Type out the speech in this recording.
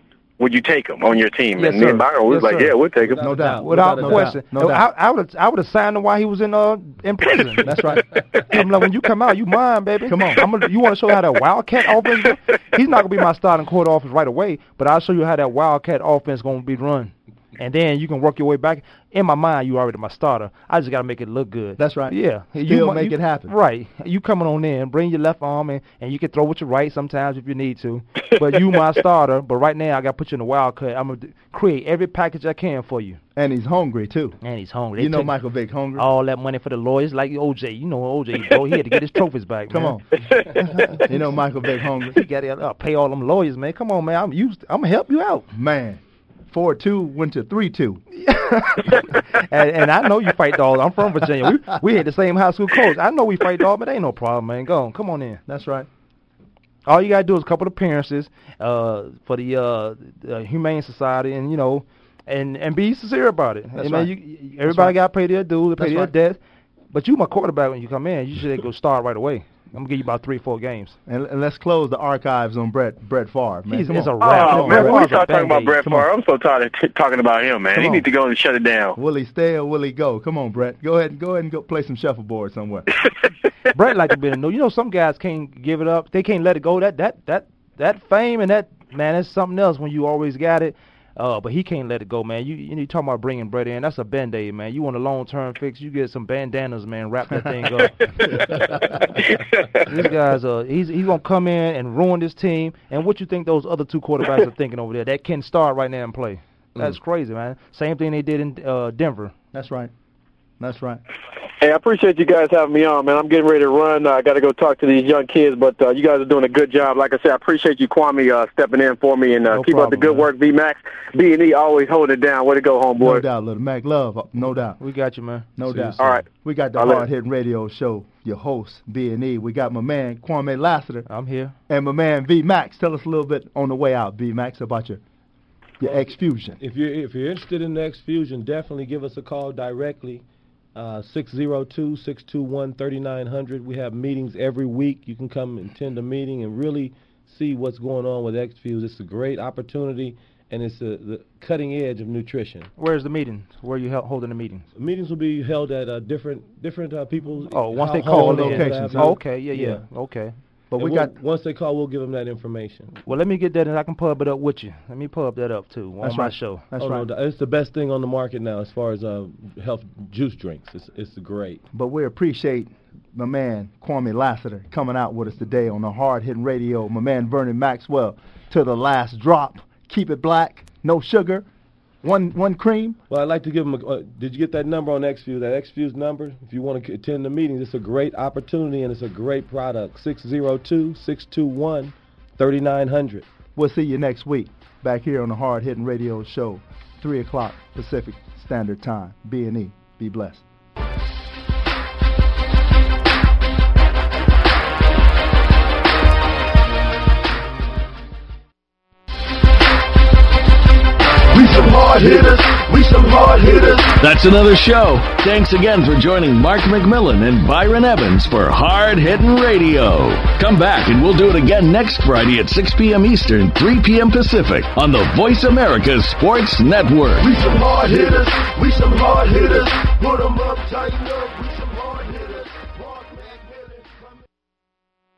would you take him on your team? Yes, and me and sir. Byron was Yes, like, sir. yeah, we'll take him. No doubt. Without no question. Doubt. No I, doubt. I would I would have signed him while he was in uh in prison. That's right. I'm like, when you come out, you mine, baby. Come on. I'm gonna, you want to show how that wildcat offense? He's not gonna be my starting court offense right away, but I'll show you how that wildcat offense gonna be run, and then you can work your way back. In my mind, you already my starter. I just gotta make it look good. That's right. Yeah, Still you make you- it happen. Right. You coming on in, bring your left arm in, and you can throw with your right sometimes if you need to. But you my starter. But right now, I got to put you in the wildcat. I'm gonna create every package I can for you. And he's hungry too. And he's hungry. You know Michael Vick hungry. All that money for the lawyers, like OJ. You know OJ, bro. He had to get his trophies back. Come on. you know Michael Vick hungry. He got to uh, pay all them lawyers, man. Come on, man. I'm used. I'm gonna help you out. Man. Four two went to three two. and, and I know you fight dogs. I'm from Virginia. We we had the same high school coach. I know we fight dogs, but ain't no problem, man. Go on, come on in. That's right. All you gotta do is a couple of appearances uh, for the uh, uh, Humane Society, and you know, and and be sincere about it. That's mean, right. you, you- everybody right. got to pay their dues, pay That's their right. debts. But you my quarterback when you come in. You should go start right away. I'm gonna give you about three, four games. And, and let's close the archives on Brett Brett Favre. Man. He's- Come it's a wrap. Oh man, when we start talking about Band-Aid. Brett Favre, I'm so tired of t- talking about him, man. Come he on. need to go and shut it down. Will he stay or will he go? Come on, Brett. Go ahead. Go ahead and go play some shuffleboard somewhere. Brett like to be in the know. You know, some guys can't give it up. They can't let it go. That that that that fame and that man, that's something else when you always got it. Uh, but he can't let it go, man. You you talking about bringing Brett in. That's a band aid, man. You want a long term fix? You get some bandanas, man. Wrap that thing up. These guys, uh, he's he's gonna come in and ruin this team. And what you think those other two quarterbacks are thinking over there? That can start right now and play. That's crazy, man. Same thing they did in uh, Denver. That's right. That's right. Hey, I appreciate you guys having me on, man. I'm getting ready to run. Uh, I got to go talk to these young kids, but uh, you guys are doing a good job. Like I said, I appreciate you, Kwame, uh, stepping in for me, and uh, No keep up the good man. work, V Max. B and E always holding it down. Way to go, homeboy. No doubt, little Mac Love, no doubt. We got you, man. No See doubt. All right. We got the Hard Hitting Radio Show, your host, B and E. We got my man Kwame Lassiter. I'm here. And my man V Max. Tell us a little bit on the way out, V Max, about your your X Fusion. If you're if you're interested in the X Fusion, definitely give us a call directly. Uh, 602-621-3900. We have meetings every week. You can come and attend a meeting and really see what's going on with X Fuse. It's a great opportunity, and it's a, the cutting edge of nutrition. Where's the meeting? Where are you holding the meetings? Meetings will be held at uh, different different uh, people's Oh, once they call locations. Oh, okay, yeah, yeah, okay. But we we got- got once they call, we'll give them that information. Well, let me get that, and I can pub it up with you. Let me pub that up too on my show. oh, no, it's the best thing on the market now as far as uh, health juice drinks. It's it's great. But we appreciate my man Kwame Lassiter coming out with us today on the Hard Hitting Radio. My man Vernon Maxwell to the last drop. Keep it black, no sugar, one one cream. Well, I'd like to give them. A, uh, did you get that number on XFuse? That XFuse number. If you want to attend the meetings, it's a great opportunity and it's a great product. 602-621-3900. We'll see you next week back here on the Hard Hitting Radio Show, three o'clock Pacific Standard Time. B and E. Be blessed. Hard hitters. We some hard hitters. That's another show. Thanks again for joining Mark McMillan and Byron Evans for Hard Hitting Radio. Come back and we'll do it again next Friday at 6 p.m. Eastern, 3 p.m. Pacific on the Voice America Sports Network. We some hard hitters. We some hard hitters. Put 'em up, tighten up.